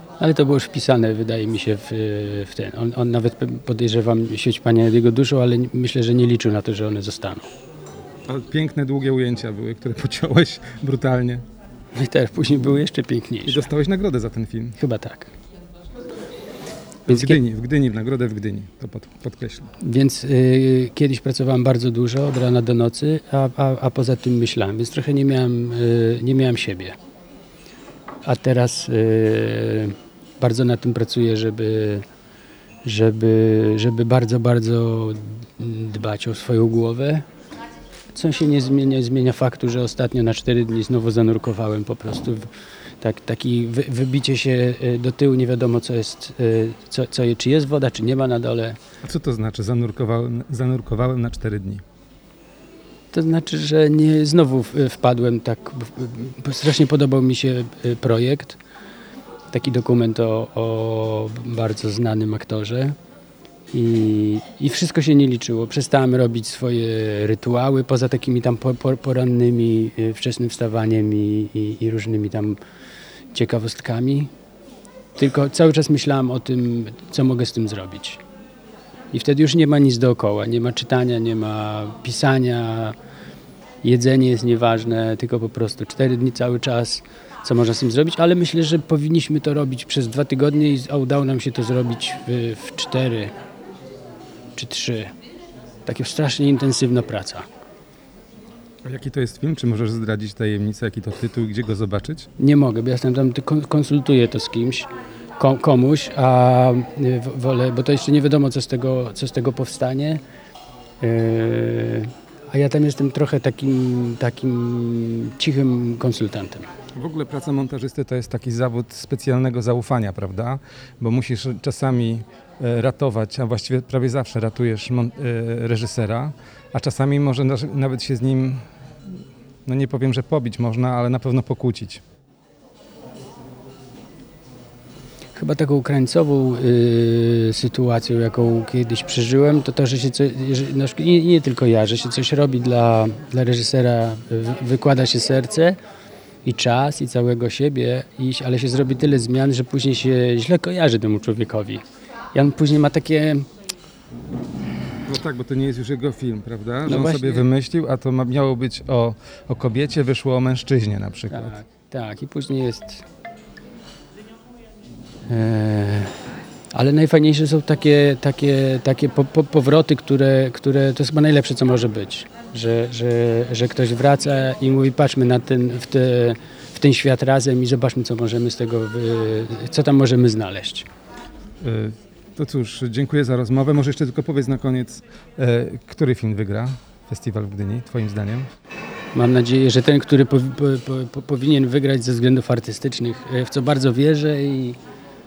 Ale to było już wpisane, wydaje mi się, w, w ten. On, on nawet podejrzewam, świeć Panie nad jego duszą, ale myślę, że nie liczył na to, że one zostaną. Piękne, długie ujęcia były, które pociąłeś brutalnie. I teraz później były jeszcze I piękniejsze. dostałeś nagrodę za ten film. Chyba tak. W Więc, kie, Gdyni, w Gdyni, w nagrodę w Gdyni, to pod, podkreślam. więc y, kiedyś pracowałem bardzo dużo, od rana do nocy, a, a, a poza tym myślałem, więc trochę nie miałem, y, nie miałem siebie. A teraz y, bardzo na tym pracuję, żeby, żeby, żeby bardzo, bardzo dbać o swoją głowę. Co się nie zmienia, zmienia faktu, że ostatnio na cztery dni znowu zanurkowałem po prostu w Tak, taki wy, wybicie się y, do tyłu, nie wiadomo co jest, y, co, co, czy jest woda, czy nie ma na dole. A co to znaczy? Zanurkowałem, zanurkowałem na cztery dni. To znaczy, że nie znowu wpadłem tak. Strasznie podobał mi się y, projekt. Taki dokument o, o bardzo znanym aktorze. I, I wszystko się nie liczyło. Przestałem robić swoje rytuały, poza takimi tam po, po, porannymi, wczesnym wstawaniem i, i, i różnymi tam ciekawostkami. Tylko cały czas myślałem o tym, co mogę z tym zrobić. I wtedy już nie ma nic dookoła. Nie ma czytania, nie ma pisania. Jedzenie jest nieważne, tylko po prostu cztery dni cały czas, co można z tym zrobić. Ale myślę, że powinniśmy to robić przez dwa tygodnie, i- udało nam się to zrobić w, w cztery czy trzy. Takie strasznie intensywna praca. Jaki to jest film? Czy możesz zdradzić tajemnicę, jaki to tytuł gdzie go zobaczyć? Nie mogę, bo ja tam, tam konsultuję to z kimś, ko- komuś, a y, wolę, bo to jeszcze nie wiadomo, co z tego, co z tego powstanie. Yy, a ja tam jestem trochę takim, takim cichym konsultantem. W ogóle praca montażysty to jest taki zawód specjalnego zaufania, prawda? Bo musisz czasami e, ratować, a właściwie prawie zawsze ratujesz e, reżysera, a czasami może nawet się z nim, no nie powiem, że pobić można, ale na pewno pokłócić. Chyba taką krańcową y, sytuacją, jaką kiedyś przeżyłem, to to, że się co, że, no, nie, nie tylko ja, że się coś robi dla, dla reżysera, wy, wykłada się serce i czas i całego siebie, i, ale się zrobi tyle zmian, że później się źle kojarzy temu człowiekowi. I on później ma takie, No tak, bo to nie jest już jego film, prawda? Że No on właśnie. sobie wymyślił, a to miało być o, o kobiecie, wyszło o mężczyźnie na przykład. tak, tak, i później jest... E, ale najfajniejsze są takie, takie, takie po, po, powroty, które, które to jest chyba najlepsze, co może być. Że, że, że ktoś wraca i mówi, patrzmy na ten, w, te, w ten świat razem i zobaczmy, co możemy z tego, co tam możemy znaleźć. Y, To cóż, dziękuję za rozmowę. Może jeszcze tylko powiedz na koniec, e, który film wygra festiwal w Gdyni, twoim zdaniem? Mam nadzieję, że ten, który po, po, po, powinien wygrać ze względów artystycznych, e, w co bardzo wierzę i, e,